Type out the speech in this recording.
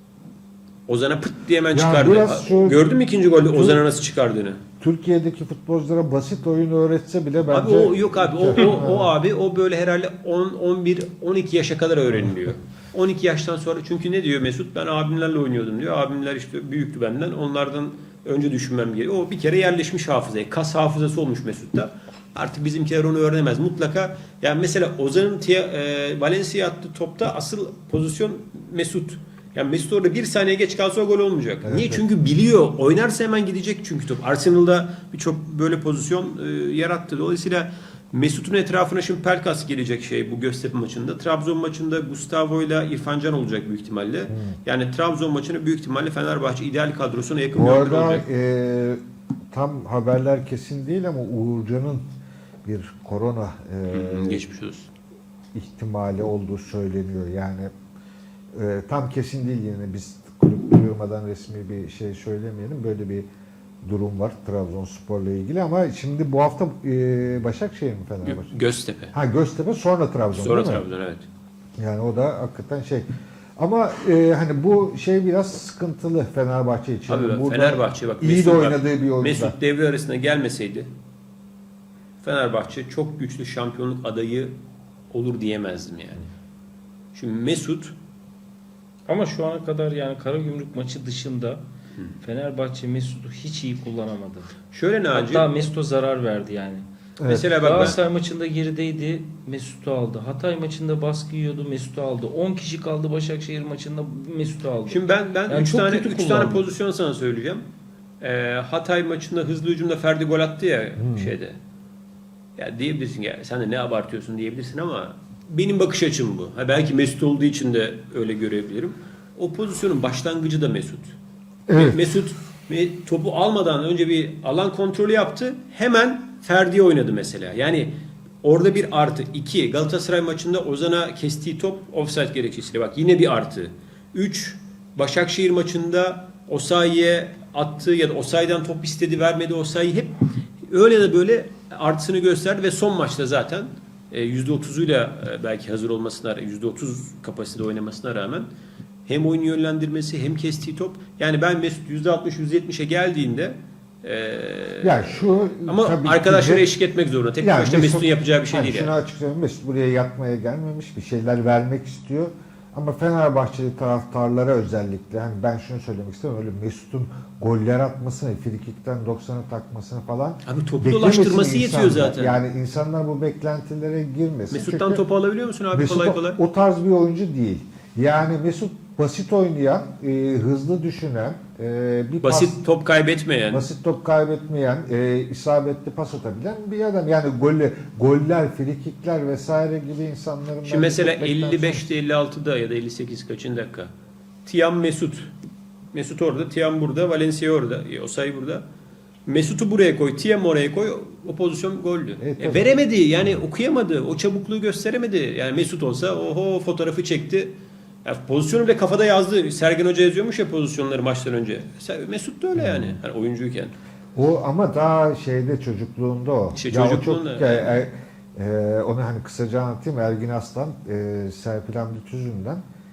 Ozan'a pıt diye hemen Ya çıkardı. şu- Gördün mü ikinci golde Ozan'a nasıl çıkardığını? Türkiye'deki futbolculara basit oyunu öğretse bile bence... Abi o yok abi o, o, o abi o böyle herhalde 10 11 12 yaşa kadar öğreniliyor. 12 yaştan sonra çünkü ne diyor Mesut ben abimlerle oynuyordum diyor. Abimler işte büyüktü benden. Onlardan önce düşünmem gerekiyor. O bir kere yerleşmiş hafızaya. Kas hafızası olmuş Mesut'ta. Artık bizimkiler onu öğrenemez. Mutlaka yani mesela Ozan'ın e, Valencia'ya attığı topta asıl pozisyon Mesut. Yani Mesut orada bir saniye geç kalsa o gol olmayacak. Evet, Niye? evet. Çünkü biliyor. Oynarsa hemen gidecek çünkü top. Arsenal'da birçok böyle pozisyon e, yarattı. Dolayısıyla Mesut'un etrafına şimdi Pelkas gelecek şey bu Göztepe maçında. Trabzon maçında Gustavo ile İrfan Can olacak büyük ihtimalle. Yani Trabzon maçını büyük ihtimalle Fenerbahçe ideal kadrosuna yakın Bu bir 11 arada olacak. e, tam haberler kesin değil ama Uğurcan'ın bir korona e, Hmm, Geçmiş olsun. ihtimali olduğu söyleniyor. Yani e, tam kesin değil yine biz kulüp duyurmadan resmi bir şey söylemeyelim. Böyle bir durum var Trabzonspor'la ilgili ama şimdi bu hafta e, Başakşehir mi Fenerbahçe? Göztepe. Ha Göztepe sonra Trabzon Sonra değil mi? Trabzon evet. Yani o da hakikaten şey. Ama e, hani bu şey biraz sıkıntılı Fenerbahçe için. Abi Burada Fenerbahçe bak iyi de bak, oynadığı bir oyuncu. Mesut devre arasına gelmeseydi Fenerbahçe çok güçlü şampiyonluk adayı olur diyemezdim yani. Şimdi Mesut Ama şu ana kadar yani Karagümrük maçı dışında Fenerbahçe Mesut'u hiç iyi kullanamadı. şöyle Naci Hatta Mesut'a zarar verdi yani. Evet. mesela bak ben, Galatasaray maçında gerideydi, Mesut'u aldı. Hatay maçında baskı yiyordu, Mesut'u aldı. 10 kişi kaldı Başakşehir maçında, Mesut'u aldı. Şimdi ben ben Yani 3 çok tane kötü 3 tane pozisyon sana söyleyeceğim. Ee, Hatay maçında hızlı hücumda Ferdi gol attı ya Hmm. şeyde. Ya diyebilirsin ya sen de ne abartıyorsun diyebilirsin ama benim bakış açım bu. Ha belki Mesut olduğu için de öyle görebilirim. O pozisyonun başlangıcı da Mesut. Evet. Mesut me- topu almadan önce bir alan kontrolü yaptı. Hemen Ferdi'ye oynadı mesela. Yani orada bir artı. iki Galatasaray maçında Ozan'a kestiği top offside gerekçesiyle. Bak yine bir artı. Üç Başakşehir maçında Osayi'ye attığı ya da Osayi'den top istedi vermedi Osayi hep öyle de böyle artısını gösterdi ve son maçta zaten e, %30'uyla e, belki hazır olmasına %30 kapasitede oynamasına rağmen hem oyun yönlendirmesi hem kestiği top yani ben Mesut %60 %70'e geldiğinde Ee, Yani şu ama arkadaşlara de- eşlik etmek zorunda. Tek Yani başına Mesut- Mesut'un yapacağı bir şey hani değil. Şunu Yani. açık söyleyeyim Mesut buraya yatmaya gelmemiş bir şeyler vermek istiyor. Ama Fenerbahçeli taraftarlara özellikle hani ben şunu söylemek istiyorum öyle Mesut'un goller atmasını, frikikten 90'ı takmasını falan Abi topu dolaştırması yetiyor insanlar. zaten. Yani insanlar bu beklentilere girmesin. Mesut'tan Çünkü topu alabiliyor musun abi Mesut kolay kolay? o tarz bir oyuncu değil. Yani Mesut basit oynayan, e, hızlı düşünen, e, bir pas Basit top kaybetmeyen. Basit top kaybetmeyen, e, isabetli pas atabilen bir adam. Yani golle, goller, frikikler vesaire gibi insanların... Şimdi mesela bence çok beklentisi- 55'te 56'da ya da 58 kaçın dakika. Tiam Mesut. Mesut orada, Tiam burada, Valencia orada. E, Osay burada. Mesut'u buraya koy, Tiam oraya koy. O pozisyon goldü. Evet, E, tabii. veremedi yani okuyamadı. O çabukluğu gösteremedi. Yani Mesut olsa oho fotoğrafı çekti. Ya pozisyonu bile kafada yazdı. Sergen Hoca yazıyormuş ya pozisyonları maçtan önce. Mesut da öyle yani. Hani oyuncuyken. O ama daha şeyde çocukluğunda o. İşte Ya o çocukluğunda, çok, e, e, onu hani kısaca anlatayım. Ergin Aslan e, Serpil Hamdi Tüzün'den